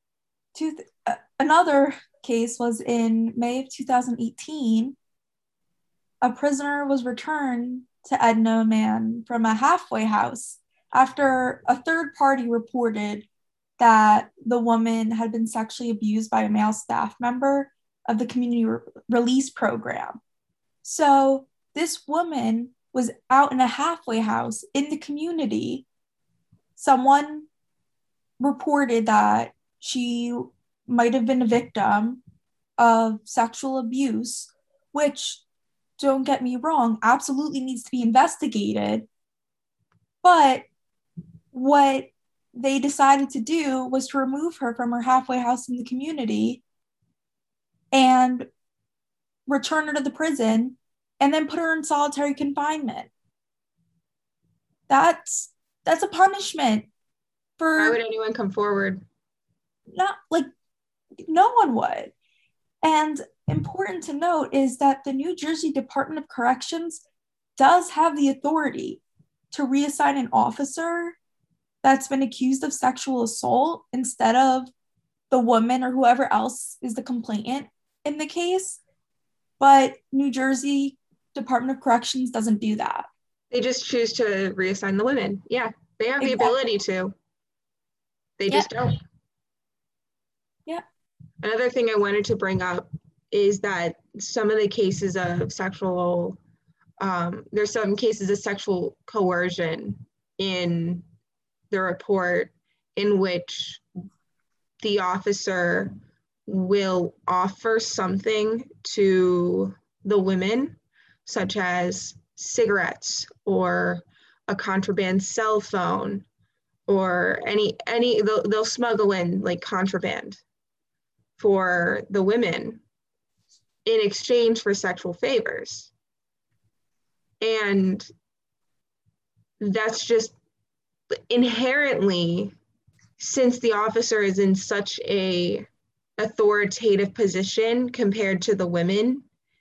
to th- uh, another case was in May of 2018. A prisoner was returned to Edna Man from a halfway house after a third party reported that the woman had been sexually abused by a male staff member of the community re- release program. So this woman was out in a halfway house in the community. Someone reported that she might have been a victim of sexual abuse, which, don't get me wrong, absolutely needs to be investigated. But what they decided to do was to remove her from her halfway house in the community and return her to the prison and then put her in solitary confinement. That's that's a punishment for Why would anyone come forward? Not like no one would. And important to note is that the New Jersey Department of Corrections does have the authority to reassign an officer that's been accused of sexual assault instead of the woman or whoever else is the complainant in the case. But New Jersey Department of Corrections doesn't do that. They just choose to reassign the women. Yeah, they have the ability to. They just don't. Yeah. Another thing I wanted to bring up is that some of the cases of sexual, um, there's some cases of sexual coercion in the report in which the officer will offer something to the women such as cigarettes or a contraband cell phone or any any they'll, they'll smuggle in like contraband for the women in exchange for sexual favors. And that's just inherently since the officer is in such a authoritative position compared to the women